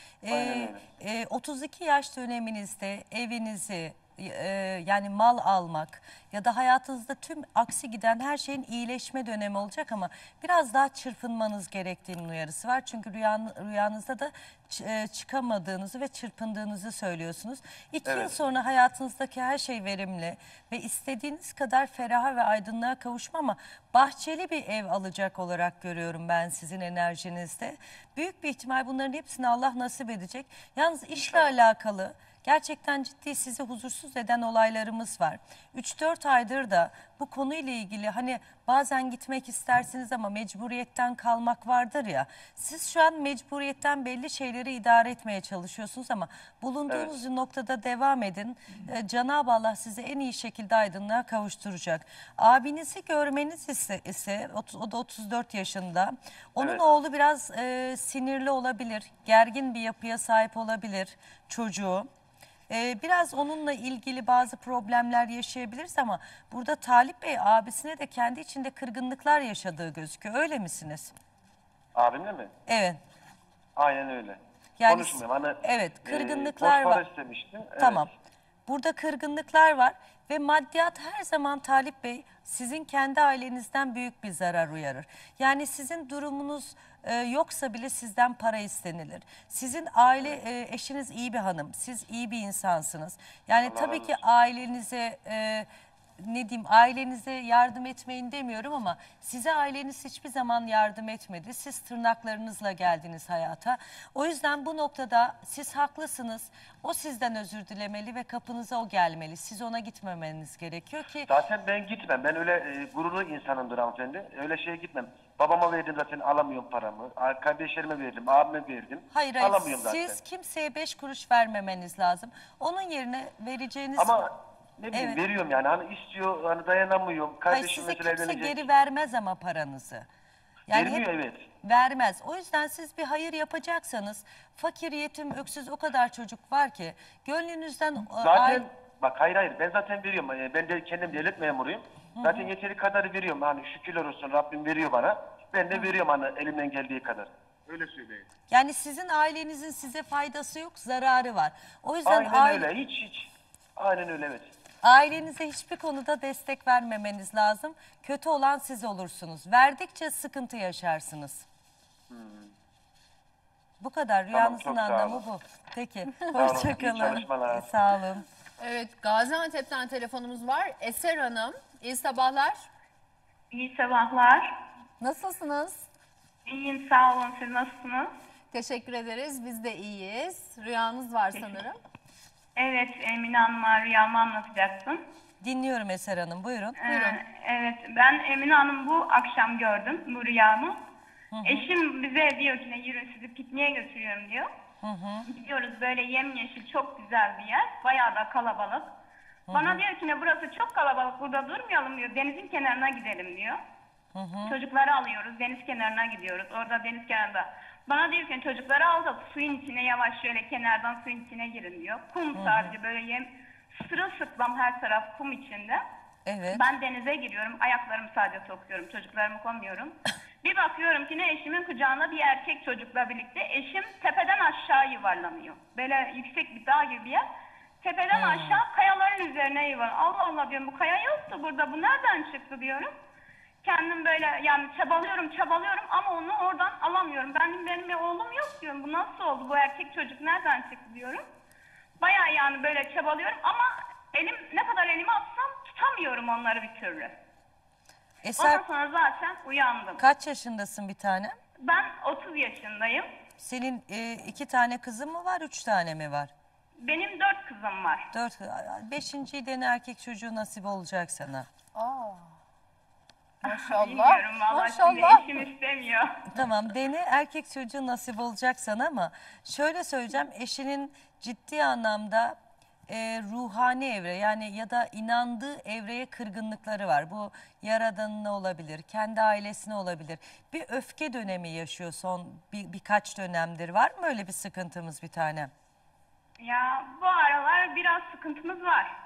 E, Aynen öyle. e, 32 yaş döneminizde evinizi e, yani mal almak ya da hayatınızda tüm aksi giden her şeyin iyileşme dönemi olacak ama biraz daha çırpınmanız gerektiğinin uyarısı var. Çünkü rüyan, rüyanızda da e, çıkamadığınızı ve çırpındığınızı söylüyorsunuz. İki yıl Evet. sonra hayatınızdaki her şey verimli ve istediğiniz kadar feraha ve aydınlığa kavuşma ama bahçeli bir ev alacak olarak görüyorum ben sizin enerjinizde. Büyük bir ihtimal bunların hepsini Allah nasip edecek. Yalnız işle alakalı Gerçekten ciddi sizi huzursuz eden olaylarımız var. 3-4 aydır da bu konuyla ilgili hani bazen gitmek istersiniz ama mecburiyetten kalmak vardır ya. Siz şu an mecburiyetten belli şeyleri idare etmeye çalışıyorsunuz ama bulunduğunuz noktada devam edin. Ee, Cenab-ı Allah sizi en iyi şekilde aydınlığa kavuşturacak. Abinizi görmeniz ise, ise o da 34 yaşında. Onun Evet. oğlu biraz e, sinirli olabilir, gergin bir yapıya sahip olabilir çocuğu. Ee, biraz onunla ilgili bazı problemler yaşayabiliriz ama burada Talip Bey abisine de kendi içinde kırgınlıklar yaşadığı gözüküyor. Öyle misiniz? Abimle mi? Evet. Aynen öyle. Yani- Konuşmuyorum. Hani, evet, e, kırgınlıklar para var. istemiştim. Tamam. Evet. Burada kırgınlıklar var ve maddiyat her zaman Talip Bey sizin kendi ailenizden büyük bir zarar uyarır. Yani sizin durumunuz e, yoksa bile sizden para istenilir. Sizin aile e, eşiniz iyi bir hanım, siz iyi bir insansınız. Yani Allah tabii ki ailenize e, ne diyeyim ailenize yardım etmeyin demiyorum ama size aileniz hiçbir zaman yardım etmedi. Siz tırnaklarınızla geldiniz hayata. O yüzden bu noktada siz haklısınız. O sizden özür dilemeli ve kapınıza o gelmeli. Siz ona gitmemeniz gerekiyor ki Zaten ben gitmem. Ben öyle e, gururlu insanımdır hanımefendi. Öyle şeye gitmem. Babama verdim zaten alamıyorum paramı. A- Kardeşlerime verdim, abime verdim. hayır hayır Alamıyorum zaten. siz kimseye beş kuruş vermemeniz lazım. Onun yerine vereceğiniz Ama ne bileyim Evet. veriyorum yani. Hani istiyor, hani dayanamıyorum. hayır, Kardeşim size mesela kimse evlenecek. geri vermez ama paranızı. Vermiyor, hep- evet. Vermez. O yüzden siz bir hayır yapacaksanız fakir, yetim, öksüz o kadar çocuk var ki gönlünüzden e, Zaten ay- bak hayır hayır ben zaten veriyorum. Ee, Ben de kendim devlet memuruyum. Zaten yeteri kadar veriyorum. Hani şükürler olsun Rabbim veriyor bana. Ben de veriyorum hani elimden geldiği kadar. Öyle söyleyeyim. yani sizin ailenizin size faydası yok, zararı var. O yüzden Aynen aile- öyle. Hiç hiç. Aynen öyle evet. Ailenize hiçbir konuda destek vermemeniz lazım. Kötü olan siz olursunuz. Verdikçe sıkıntı yaşarsınız. Bu kadar. Rüyanızın sağ anlamı bu. Peki. Hoşçakalın. çalışmalar. Sağ olun. Evet Gaziantep'ten telefonumuz var. Eser Hanım. İyi sabahlar. İyi sabahlar. Nasılsınız? İyiyim sağ olun. Siz nasılsınız? Teşekkür ederiz. Biz de iyiyiz. Rüyanız var sanırım. Evet Emine Hanım'a rüyamı anlatacaktım. Dinliyorum Eser Hanım. Buyurun. Ee, evet ben Emine Hanım bu akşam gördüm bu rüyamı. Eşim bize diyor ki ne yürü sizi pikniğe götürüyorum diyor. Gidiyoruz böyle yemyeşil çok güzel bir yer. Bayağı da kalabalık. Bana diyor ki ne burası çok kalabalık burada durmayalım diyor. Denizin kenarına gidelim diyor. Çocukları alıyoruz deniz kenarına gidiyoruz. Orada deniz kenarında. Bana diyor ki çocukları al da suyun içine yavaş şöyle kenardan suyun içine girin diyor. Kum sadece böyle yem sırılsıklam her taraf kum içinde. Evet. Ben denize giriyorum. Ayaklarımı sadece sokuyorum. Çocuklarımı koymuyorum. bir bakıyorum ki ne eşimin kucağında bir erkek çocukla birlikte. Eşim tepeden aşağı yuvarlanıyor. Böyle yüksek bir dağ gibi bir yer. Tepeden aşağı kayaların üzerine yuvarlanıyor. Allah Allah diyorum bu kaya yoktu burada. Bu nereden çıktı diyorum. Kendim böyle yani çabalıyorum çabalıyorum ama onu oradan alamıyorum. Benim benim bir oğlum yok diyorum. Bu nasıl oldu? Bu erkek çocuk nereden çıktı diyorum. Bayağı yani böyle çabalıyorum ama elim ne kadar elimi atsam tutamıyorum onları bir türlü. Eser Ondan sonra zaten uyandım. kaç yaşındasın bir tane? Ben 30 yaşındayım. Senin e, iki tane kızın mı var, üç tane mi var? Benim dört kızım var. Dört, beşinciyi dene erkek çocuğu nasip olacak sana. Aa. Maşallah. Bilmiyorum valla şimdi Maşallah. eşim istemiyor. Tamam dene erkek çocuğu nasip olacak sana ama şöyle söyleyeceğim eşinin ciddi anlamda e, ruhani evre yani ya da inandığı evreye kırgınlıkları var. Bu yaradanına olabilir, kendi ailesine olabilir. Bir öfke dönemi yaşıyor son bir, birkaç dönemdir. Var mı öyle bir sıkıntımız bir tane? Ya bu aralar biraz sıkıntımız var.